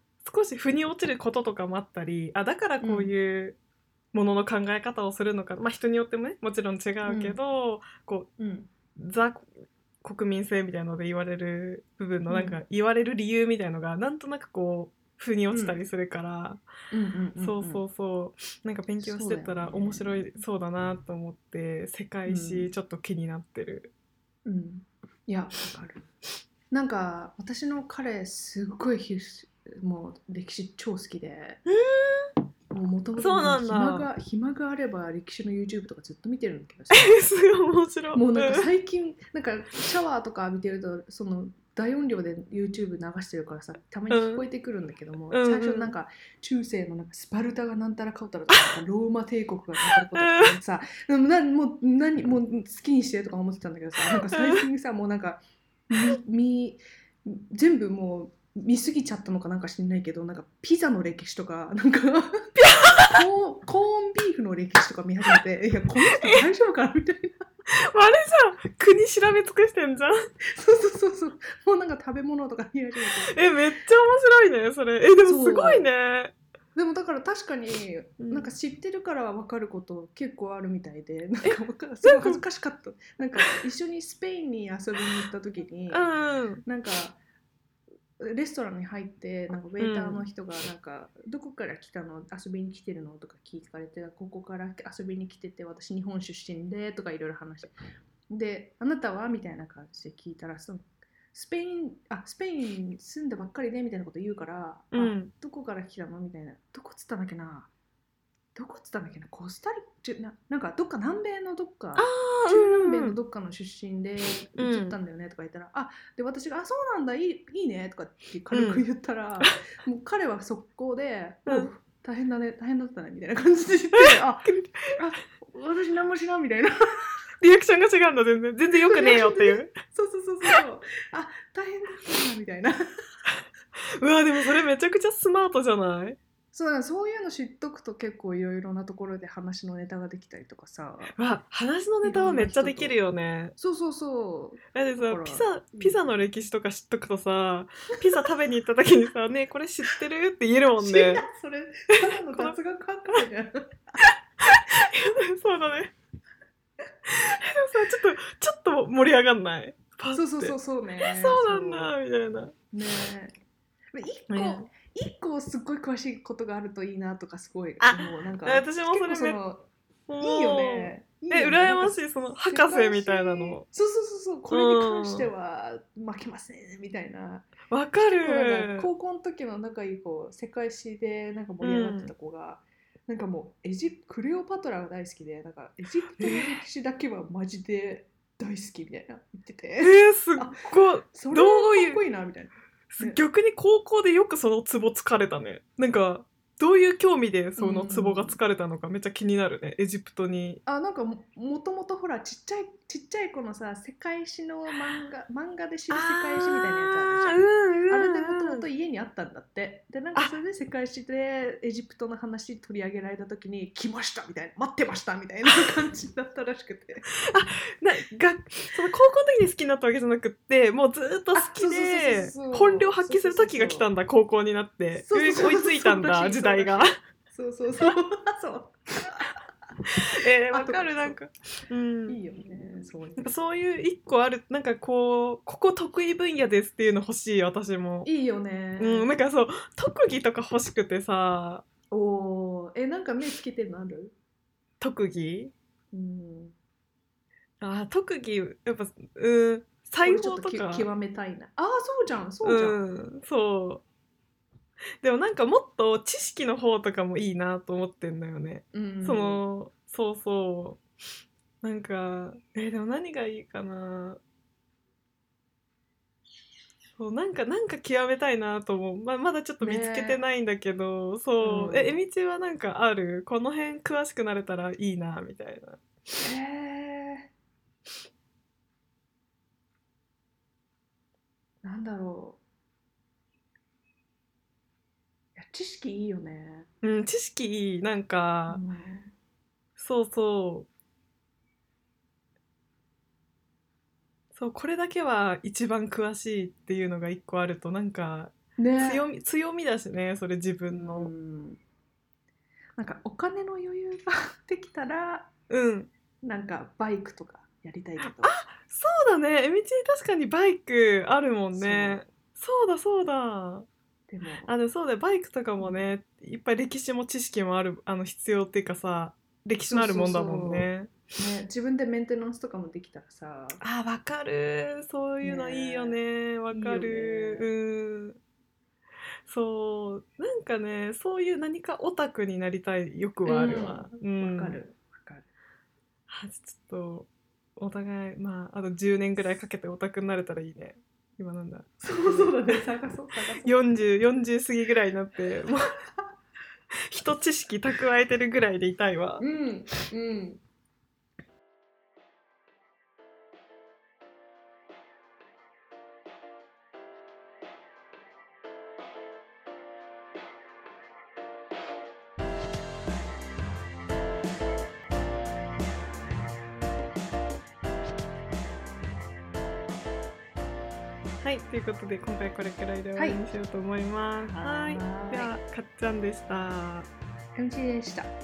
少し腑に落ちることとかもあったりあだからこういうものの考え方をするのか、まあ人によってもねもちろん違うけど、こうねうんザ国民性みたいので言われる部分のうんなんか言われる理由みたいのがなんとなくこう腑に落ちたりするから、そうそうそうなんか勉強してそうたらだよね面白いそうだなと思って世界う史んちょっと気になってる。うん、いやわかるなんか私の彼すっごいひもう歴史超好きでもう元々そうなんだ暇が暇があれば歴史の YouTube とかずっと見てるんだけどすごい面白い。もうなんか最近なんかシャワーとか浴びてるとその大音量で YouTube 流してるからさたまに聞こえてくるんだけども、うん最初なんか中世のなんかスパルタがなんたらかうたらとかなんかローマ帝国がなんたらこうたらとかさ、でもなもう何もう好きにしてとか思ってたんだ けどさなんか最近さもうなんかみみ全部もう見すぎちゃったのかなんか知んないけどなんかピザの歴史とかなんか コーンコーンビーフの歴史とか見始めていやこの人大丈夫かなみたいな。あれじゃん国調べ尽くしてんじゃん。そうそうそうそう。もうなんか食べ物とか見始めて。えめっちゃ面白いねそれ。えでもすごいね。でもだから確かにうんなんか知ってるから分かること結構あるみたいで、なんかわかすごい恥ずかしかった。なんか一緒にスペインに遊びに行った時に、うん。なんか。レストランに入ってなんかウェイターの人がなんか、どこから来たの遊びに来てるのとか聞かれてここから遊びに来てて私日本出身でとかいろいろ話してであなたはみたいな感じで聞いたらそのスペインあスペインに住んでばっかりでみたいなこと言うから、あうんどこから来たのみたいなどこっつったんだっけなどこっつったんだっけなコスタリちゅななんかどっか南米のどっか中南米のどっかの出身でうん移ったんだよねとか言ったら、あで私が「あそうなんだいいいいね」とかって軽く言った ら、もう彼は速攻で「うんお大変だね大変だったね」みたいな感じで言って 「ああ私何も知らん」みたいなリアクションが違うんだ全然全然よくねえよって いう。そうそうそうそうあ大変だったなみたいなうわでもそれめちゃくちゃスマートじゃないそうだそういうの知っとくと結構いろいろなところで話のネタができたりとかさわ話のネタはめっちゃできるよねそうそうそうだってださからピザピザの歴史とか知っとくとさピザ食べに行った時に さ「ねえこれ知ってる?」って言えるもん知らんねそれただの雑学感覚じゃ んそうだねでもさちょっとちょっと盛り上がんないパッそてうそうそうそうねそうなんだみたいなねえ一個、ね一個すっごい詳しいことがあるといいなとかすごいあもうなんか私もそれ結構めのもういいよねいいよねえ羨ましいそなのんか博士みたいなのそうそうそうそうこれに関しては負けませんみたいなわか結構なんるか高校の時の仲いい子世界史でなんか盛り上がってた子が、なんかもうエジプクレオパトラが大好きでなんかエジプトの歴史だけはマジで大好きみたいな言ってえてー、すっごいそれはどういうかっこいいなみたいなね逆に高校でよくそのツボつかれたねなんかどういう興味でそのツボがつかれたのかめっちゃ気になるねエジプトにあなんかももともとほらちっちゃいちっちゃい子のさ世界史の漫画漫画で知る世界史みたいなやつあるじゃん。あれでもともと家にあったんだってでなんかあそれで世界史でエジプトの話取り上げられた時に「来ました」みたいな「待ってました」みた いな感じだったらしくてながその高校の時に好きになったわけじゃなくってもうずーっと好きあでそうそうそうそう本領発揮する時が来たんだ高校になってそうそうそう追いついたんそうそだうそう時 代がそうそう そうそうえーあわとかるなんかうんいいよねそういうなんかのそういう一個あるなんかこうここ得意分野ですっていうの欲しい私もいいよね、うんなんかそう特技とか欲しくてさおーえなんか目つけてるのある、特技うん、あー特技やっぱうん裁縫とこれちょっかき極めたいなああそうじゃんそうじゃん、うんそうでもなんかもっと知識の方とかもいいなと思ってんだよね、うんそのそうそうなんかえでも何がいいかなそうなんかなんか極めたいなと思うままだちょっと見つけてないんだけど、そう、うんええみちはなんかあるこの辺詳しくなれたらいいなみたいなえー、なんだろういや知識いいよね、うん知識いいなんか、うんそうそう。そう、これだけは一番詳しいっていうのが一個あると、なんかね強み、強みだしね、それ自分うの。んなんかお金の余裕ができたらうん。なんかバイクとかやりたいけどそうだね。えみち確かにバイクあるもんね。そうだそうだ。でもあのそうだよバイクとかもねいっぱい歴史も知識もあるあの必要っていうかさ歴史のあるもんだもんね。ね、自分でメンテナンスとかもできたらさあーわかるそういうのいいよねわ、かるいいうんそうなんかねそういう何かオタクになりたい欲はあるわ。うんわかるわかるあちょっとお互いまああと10年ぐらいかけてオタクになれたらいいね今なんだそうそうだね探そう探そう4040過ぎぐらいになってもう人知識蓄えてるぐらいでいたいわうんうんはいということで今回これくらいで終わりにしようと思いますはいーいではかっちゃんでしたは感じでした